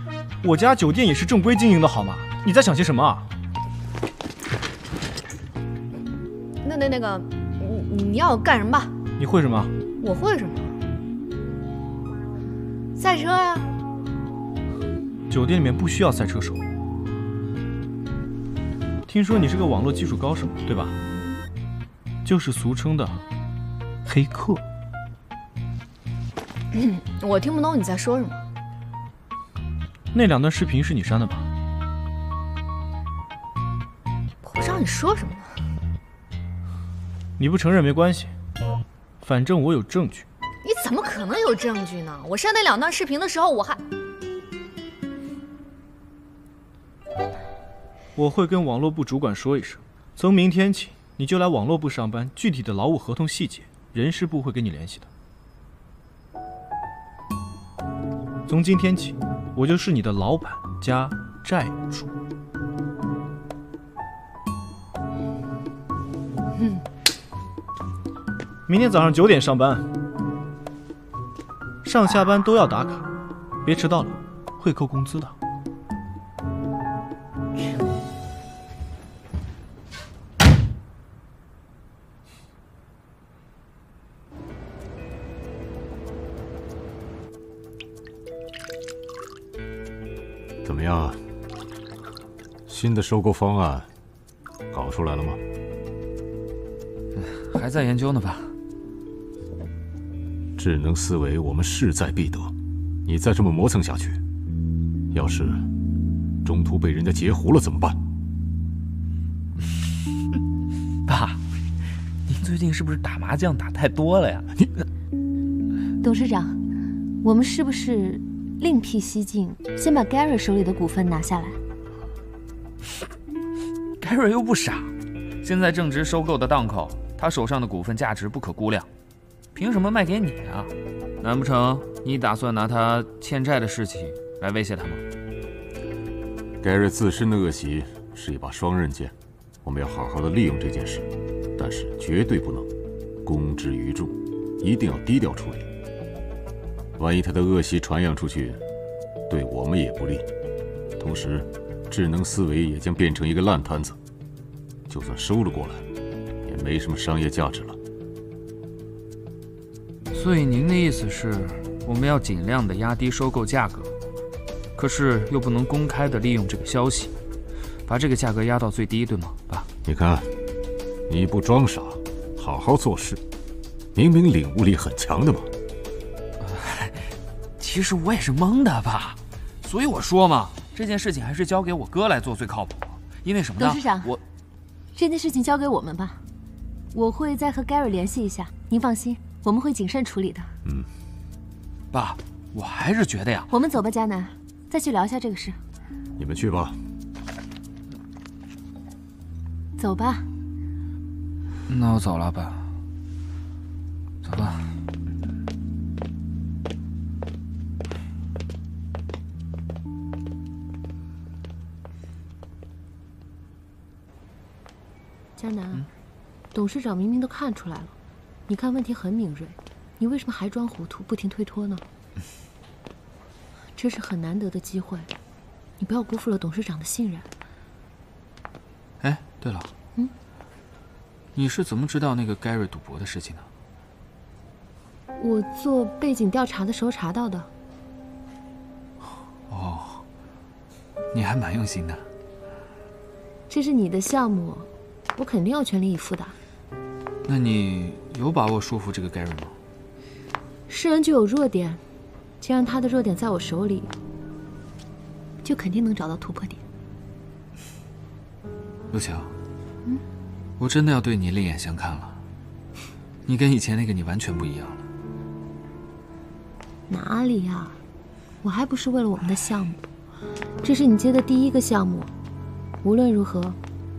我家酒店也是正规经营的，好吗？你在想些什么啊？那那那个，你你要我干什么吧？你会什么？我会什么？赛车呀。酒店里面不需要赛车手。听说你是个网络技术高手，对吧？就是俗称的黑客。我听不懂你在说什么。那两段视频是你删的吧？我不知道你说什么呢。你不承认没关系，反正我有证据。你怎么可能有证据呢？我删那两段视频的时候，我还……我会跟网络部主管说一声，从明天起你就来网络部上班，具体的劳务合同细节，人事部会跟你联系的。从今天起，我就是你的老板加债主。嗯。明天早上九点上班，上下班都要打卡，别迟到了，会扣工资的。么样？新的收购方案搞出来了吗？还在研究呢吧？智能思维我们势在必得，你再这么磨蹭下去，要是中途被人家截胡了怎么办？爸，您最近是不是打麻将打太多了呀？你董事长，我们是不是另辟蹊径，先把 Gary 手里的股份拿下来？Gary 又不傻，现在正值收购的档口，他手上的股份价值不可估量，凭什么卖给你啊？难不成你打算拿他欠债的事情来威胁他吗？？Gary 自身的恶习是一把双刃剑，我们要好好的利用这件事，但是绝对不能公之于众，一定要低调处理。万一他的恶习传扬出去，对我们也不利。同时，智能思维也将变成一个烂摊子，就算收了过来，也没什么商业价值了。所以您的意思是，我们要尽量的压低收购价格，可是又不能公开的利用这个消息，把这个价格压到最低，对吗，爸？你看，你不装傻，好好做事，明明领悟力很强的嘛。其实我也是蒙的，爸。所以我说嘛，这件事情还是交给我哥来做最靠谱。因为什么呢？董事长我这件事情交给我们吧，我会再和 Gary 联系一下。您放心，我们会谨慎处理的。嗯爸，我还是觉得呀，我们走吧，佳南，再去聊一下这个事。你们去吧。走吧。那我走了，爸。迦南，董事长明明都看出来了，你看问题很敏锐，你为什么还装糊涂，不停推脱呢？这是很难得的机会，你不要辜负了董事长的信任。哎，对了，嗯，你是怎么知道那个 Gary 赌博的事情的？我做背景调查的时候查到的。哦，你还蛮用心的。这是你的项目，我肯定要全力以赴的。那你有把握说服这个 Gary 吗？是人就有弱点，既然他的弱点在我手里，就肯定能找到突破点。陆乔，嗯，我真的要对你另眼相看了。你跟以前那个你完全不一样了。哪里呀、我还不是为了我们的项目，这是你接的第一个项目，无论如何，